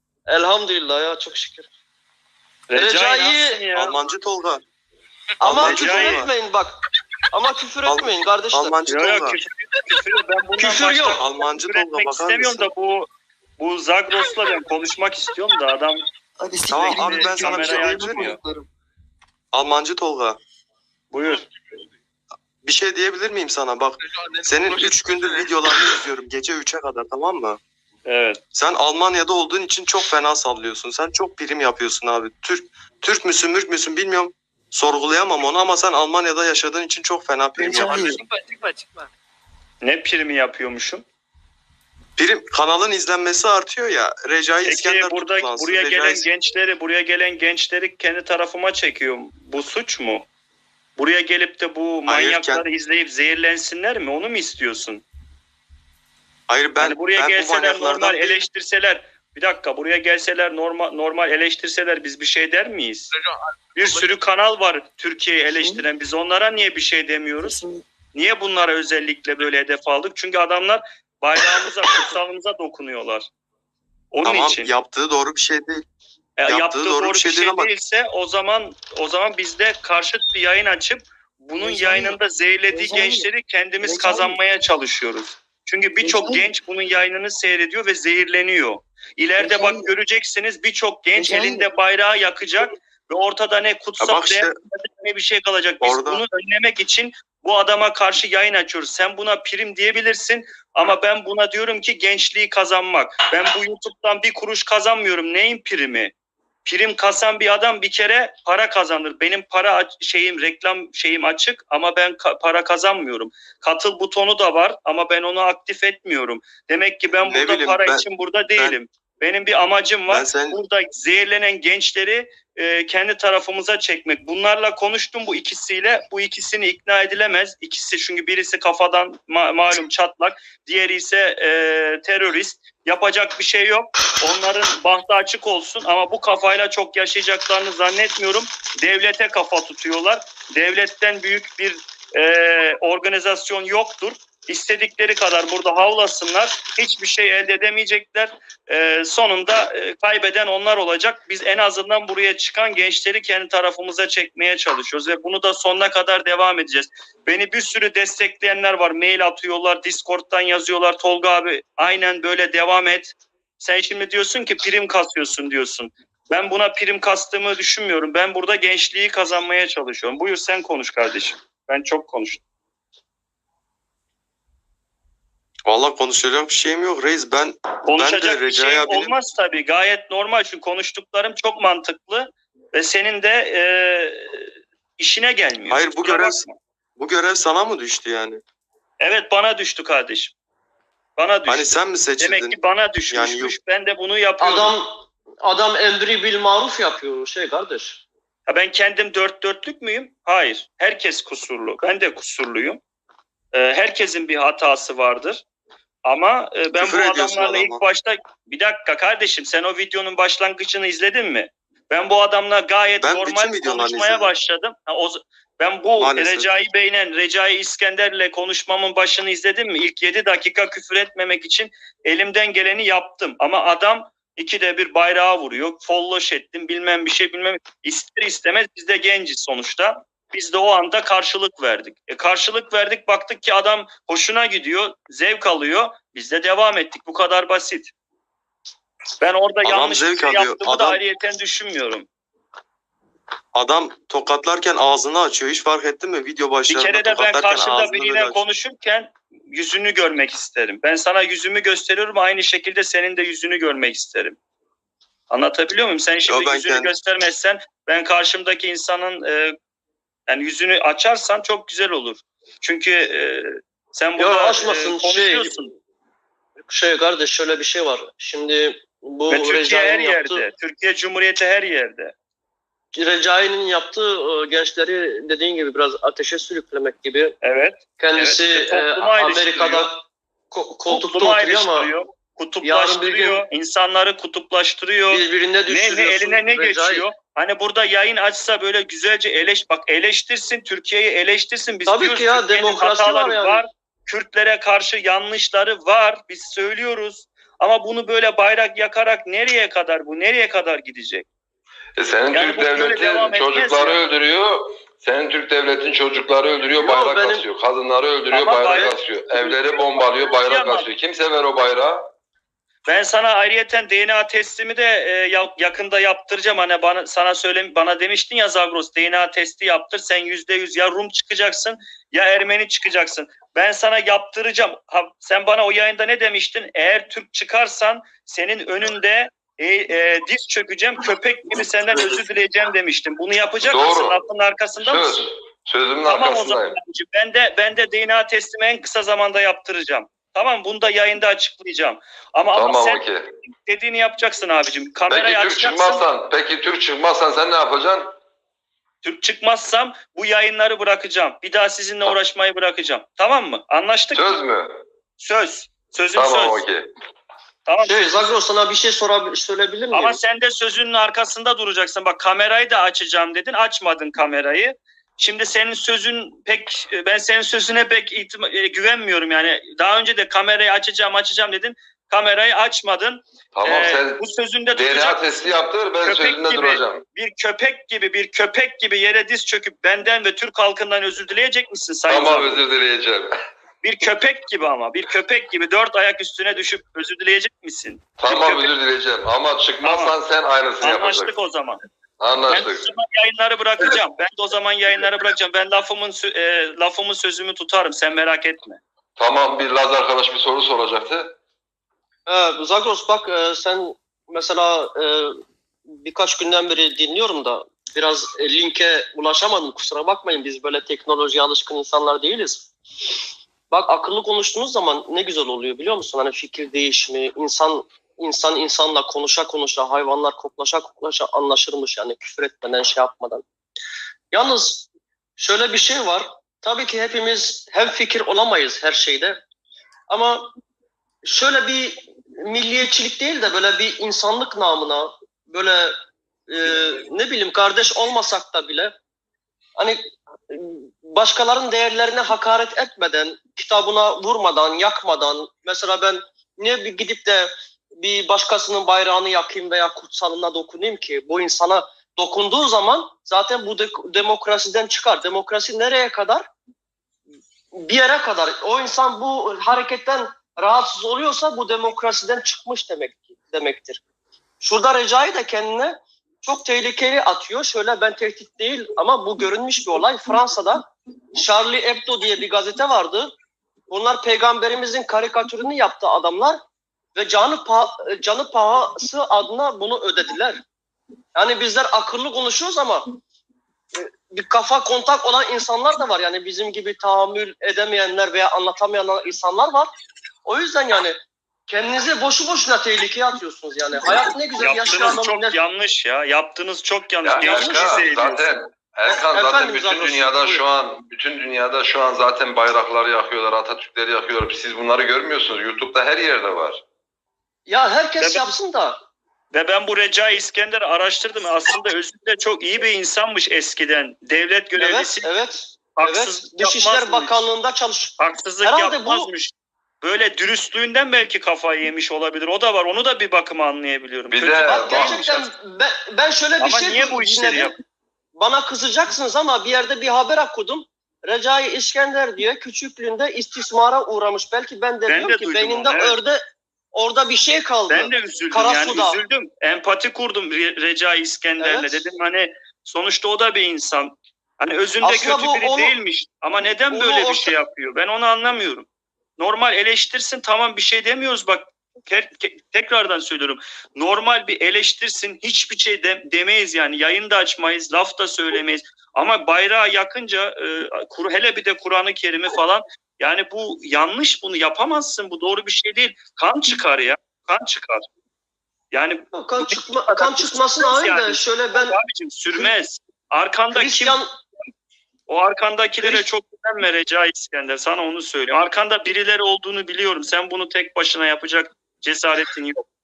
Elhamdülillah ya, çok şükür. Recai Recai- ya? Almancı Tolga. Ama Almancı küfür Recai- etmeyin bak. Ama küfür Al- etmeyin kardeşler. Almancı Yok Tolga. küfür, küfür ben bundan Küfür başka yok. Almancı küfür Tolga bakar istemiyorum mısın? da bu bu Zagros'la ben konuşmak istiyorum da adam Hadi Tamam abi ben sana bir şey açmıyor. Almancı Tolga. buyur. Bir şey diyebilir miyim sana? Bak senin 3 gündür videolarını izliyorum. Gece 3'e kadar tamam mı? Evet. Sen Almanya'da olduğun için çok fena sallıyorsun. Sen çok prim yapıyorsun abi. Türk Türk müsün, Mürk müsün bilmiyorum. Sorgulayamam onu ama sen Almanya'da yaşadığın için çok fena prim yapıyorsun. Çıkma çıkma çıkma. Ne primi yapıyormuşum? Prim kanalın izlenmesi artıyor ya. Recai Peki İskender burada tutuklansın. buraya Recai gelen gençleri buraya gelen gençleri kendi tarafıma çekiyorum. Bu suç mu? Buraya gelip de bu Hayır, manyakları izleyip zehirlensinler mi? Onu mu istiyorsun? Hayır ben, hani buraya ben bu gelseler manyaklardan normal değilim. eleştirseler bir dakika buraya gelseler normal normal eleştirseler biz bir şey der miyiz? Bir sürü kanal var Türkiye'yi eleştiren. Biz onlara niye bir şey demiyoruz? Niye bunlara özellikle böyle hedef aldık? Çünkü adamlar bayrağımıza, kutsalımıza dokunuyorlar. Onun Tamam için. yaptığı doğru bir şey değil. E, yaptığı yaptığı doğru doğru, bir şey bir değil şey ama- değilse o zaman o zaman biz de karşıt bir yayın açıp bunun Recai- yayınında zehirlediği Recai- gençleri kendimiz Recai- kazanmaya çalışıyoruz. Çünkü birçok genç bunun yayınını seyrediyor ve zehirleniyor. İleride Recai- bak göreceksiniz birçok genç Recai- elinde bayrağı yakacak ve ortada ne kutsal işte değer ne bir şey kalacak. Biz Orada- bunu önlemek için bu adama karşı yayın açıyoruz. Sen buna prim diyebilirsin ama ben buna diyorum ki gençliği kazanmak. Ben bu YouTube'dan bir kuruş kazanmıyorum. Neyin primi? Prim kasan bir adam bir kere para kazanır. Benim para şeyim reklam şeyim açık ama ben ka- para kazanmıyorum. Katıl butonu da var ama ben onu aktif etmiyorum. Demek ki ben Ne burada bileyim, para ben- için burada değilim. Benim bir amacım var. ben sen Burada zehirlenen gençleri e, kendi tarafımıza çekmek. Bunlarla konuştum bu ikisiyle. Bu ikisini ikna edilemez. İkisi çünkü birisi kafadan ma- malum çatlak, diğeri ise e, terörist. Yapacak bir şey yok. Onların bahtı açık olsun ama bu kafayla çok yaşayacaklarını zannetmiyorum. Devlete kafa tutuyorlar. Devletten büyük bir e, organizasyon yoktur. İstedikleri kadar burada havlasınlar. Hiçbir şey elde edemeyecekler. Ee, sonunda e, kaybeden onlar olacak. Biz en azından buraya çıkan gençleri kendi tarafımıza çekmeye çalışıyoruz ve bunu da sonuna kadar devam edeceğiz. Beni bir sürü destekleyenler var. Mail atıyorlar, Discord'dan yazıyorlar. Tolga abi aynen böyle devam et. Sen şimdi diyorsun ki prim kasıyorsun diyorsun. Ben buna prim kastığımı düşünmüyorum. Ben burada gençliği kazanmaya çalışıyorum. Buyur sen konuş kardeşim. Ben çok konuştum. Valla konuşacak bir şeyim yok reis. Ben Konuşacak bir Recai şey abinin- olmaz tabii. Gayet normal çünkü konuştuklarım çok mantıklı ve senin de e, işine gelmiyor. Hayır, bu Kusura görev- bakma. bu görev sana mı düştü yani? Evet bana düştü kardeşim. Bana düştü. Hani sen mi seçildin? Demek ki bana düşmüşmüş. Yani yok. ben de bunu yapıyorum. Adam adam emri bil maruf yapıyor şey kardeş. Ha, ben kendim dört dörtlük müyüm? Hayır. Herkes kusurlu. Ben de kusurluyum. Ee, herkesin bir hatası vardır. Ama e, ben Küfür bu adamlarla ilk başta bir dakika kardeşim sen o videonun başlangıcını izledin mi? Ben bu adamla gayet Ben normal konuşmaya izledim. başladım. Ha, o, ben bu Maalesef. Recai Bey'le Recai İskender'le konuşmamın başını izledin mi? İlk 7 dakika küfür etmemek için elimden geleni yaptım. Ama adam ikide bir bayrağı vuruyor. Folloş ettim bilmem bir şey bilmem. İster istemez biz de genciz sonuçta. Biz de o anda karşılık verdik. E karşılık verdik baktık ki adam hoşuna gidiyor, zevk alıyor. Biz de devam ettik. Bu kadar basit. Ben orada Adam yanlış bir zevk şey alıyor. yaptığımı da Adam- ayrıyeten düşünmüyorum. Adam tokatlarken ağzını açıyor. Hiç fark ettin mi? Video Bir başlarında kere de ben karşımda biriyle konuşurken yüzünü görmek isterim. Ben sana yüzümü gösteriyorum aynı şekilde senin de yüzünü görmek isterim. Anlatabiliyor muyum? Sen şimdi Yo, ben yüzünü kendim- göstermezsen ben karşımdaki insanın e, yani yüzünü açarsan çok güzel olur. Çünkü e, sen burada açmasın, e, konuşuyorsun. Şey kardeş şöyle bir şey var. Şimdi bu Ve Türkiye her Recai'nin yerde. yaptığı, Türkiye Cumhuriyeti her yerde. Recai'nin yaptığı e, gençleri dediğin gibi biraz ateşe sürüklemek gibi. Evet. Kendisi Evet, ve e. Amerika'da ko- koltukta Toplumu oturuyor ama Kutuplaştırıyor. insanları kutuplaştırıyor. Birbirine Ne, ne eline ne Recai. geçiyor? Hani burada yayın açsa böyle güzelce eleş bak eleştirsin Türkiye'yi eleştirsin biz Tabii ki ya, demokrasi var yani. var. Kürtlere karşı yanlışları var. Biz söylüyoruz. Ama bunu böyle bayrak yakarak nereye kadar bu? Nereye kadar gidecek? E senin Yani Türk devleti etmez çocukları ya. öldürüyor. Senin Türk devletin çocukları öldürüyor, Yo, bayrak benim- asıyor. Kadınları öldürüyor, Ama bayrak bayrak- asıyor. Evleri bombalıyor, bayrak asıyor. Kim sever o bayrağı? Ben sana ayrıyeten DNA testimi de e, ya- yakında yaptıracağım. Hani bana sana söyle bana demiştin ya Zagros DNA testi yaptır. Sen yüzde yüz ya Rum çıkacaksın ya Ermeni çıkacaksın. Ben sana yaptıracağım. Ha, sen bana o yayında ne demiştin? Eğer Türk çıkarsan senin önünde e, e, diz çökeceğim, köpek gibi senden özür dileyeceğim demiştim. Bunu yapacak Doğru. mısın? Lafın arkasında mısın? Söz. Sözümün Tamam o zaman arkasındayım. ben de ben de DNA testimi en kısa zamanda yaptıracağım. Tamam bunu da yayında açıklayacağım. Ama, ama Tamam sen okey. dediğini yapacaksın abicim. Kamerayı Peki Türk çıkmazsan, peki Türk çıkmazsan sen ne yapacaksın? Türk çıkmazsam bu yayınları bırakacağım. Bir daha sizinle uğraşmayı bırakacağım. Tamam mı? Anlaştık mı? Söz mü? Söz. Sözün Tamam söz. okey. Tamam. Şey Zagros sana bir şey söyleyebilir miyim? Ama sen de sözünün arkasında duracaksın. Bak kamerayı da açacağım dedin. Açmadın kamerayı. Şimdi senin sözün pek ben senin sözüne pek itima- e, güvenmiyorum yani. Daha önce de kamerayı açacağım açacağım dedin. Kamerayı açmadın. Tamam Ee, sen bu sözünde DNA testi yaptır ben Köpek sözünde gibi. duracağım. Bir köpek gibi bir köpek gibi yere diz çöküp benden ve Türk halkından özür dileyecek misin Sayın Tamam Zagros? özür dileyeceğim. Bir köpek gibi ama bir köpek gibi dört ayak üstüne düşüp özür dileyecek misin? Tamam özür dileyeceğim ama çıkmazsan sen aynısını Anlaştık yapacaksın. o zaman. Ben o Anlaştık. zaman yayınları bırakacağım. Ben de o zaman yayınları bırakacağım. Ben lafımın e, lafımın sözümü tutarım. Sen merak etme. Tamam bir Laz arkadaş bir soru soracaktı. Ee, Zagros bak e, sen mesela e, birkaç günden beri dinliyorum da biraz e, linke ulaşamadım kusura bakmayın biz böyle teknolojiye alışkın insanlar değiliz. Bak akıllı konuştuğunuz zaman ne güzel oluyor biliyor musun? Hani fikir değişimi, insan insan insanla konuşa konuşa, hayvanlar koklaşa koklaşa anlaşırmış yani küfür etmeden şey yapmadan. Yalnız şöyle bir şey var. Tabii ki hepimiz hem fikir olamayız her şeyde. Ama şöyle bir milliyetçilik değil de böyle bir insanlık namına böyle e, ne bileyim kardeş olmasak da bile hani başkalarının değerlerine hakaret etmeden, kitabına vurmadan, yakmadan mesela ben niye bir gidip de bir başkasının bayrağını yakayım veya kutsalına dokunayım ki bu insana dokunduğu zaman zaten bu de- demokrasiden çıkar. Demokrasi nereye kadar? Bir yere kadar. O insan bu hareketten rahatsız oluyorsa bu demokrasiden çıkmış demek demektir. Şurada Recai de kendine çok tehlikeli atıyor. Şöyle ben tehdit değil ama bu görünmüş bir olay. Fransa'da Charlie Hebdo diye bir gazete vardı. Bunlar peygamberimizin karikatürünü yaptı adamlar ve canı pa- canı pahası adına bunu ödediler. Yani bizler akıllı konuşuyoruz ama e, bir kafa kontak olan insanlar da var. Yani bizim gibi tahammül edemeyenler veya anlatamayan insanlar var. O yüzden yani kendinizi boşu boşuna tehlikeye atıyorsunuz yani. Hayat ne güzel Yaptığınız çok ne- yanlış ya. Yaptığınız çok yanlış. Ya Genç yanlış ediyorsun. zaten Erkan Efendim, zaten bütün Zagros, dünyada şu an bütün dünyada şu an zaten bayrakları yakıyorlar, Atatürkleri yakıyorlar. Siz bunları görmüyorsunuz. YouTube'da her yerde var. Ya herkes Evet. yapsın da. Ve ben bu Recai İskender'i araştırdım. Aslında özünde çok iyi bir insanmış eskiden. Devlet Evet, görevlisi evet. Evet. haksızlık Dışişler yapmazmış. Bakanlığı'nda çalış. Haksızlık Herhalde bu- yapmazmış. Böyle dürüstlüğünden belki kafayı yemiş olabilir. O da var. Onu da bir bakıma anlayabiliyorum. Bir Kötü de- Bak gerçekten ben, ben şöyle bir Ama şey niye bu işleri yap? Bana kızacaksınız ama bir yerde bir haber okudum. Recai İskender diye küçüklüğünde istismara uğramış. Belki ben de Ben diyorum de ki beyninde onu, evet. orada orada bir şey kaldı. Ben de üzüldüm Karasu'da. yani üzüldüm. Empati kurdum Re- Recai İskender'le Evet. dedim hani sonuçta o da bir insan. Hani özünde Aslında kötü biri onu- değilmiş ama neden böyle bir şey yapıyor? Ben onu anlamıyorum. Normal eleştirsin tamam bir şey demiyoruz bak te- te- tekrardan söylüyorum. Normal bir eleştirsin hiçbir şey de- demeyiz yani yayın da açmayız, laf da söylemeyiz. Ama bayrağı yakınca e, kur- hele bir de Kur'an-ı Kerim'i falan yani bu yanlış bunu yapamazsın bu doğru bir şey değil. Kan çıkar ya kan çıkar. Yani kan, çıkma, kan çıkmasın da Yani. şöyle ben abicim sürmez. Arkanda kim? Hristiyan O arkandakilere Hrist- çok güvenme Recai İskender. Sana onu söyleyeyim. Arkanda birileri olduğunu biliyorum. Sen bunu tek başına yapacak cesaretin yok.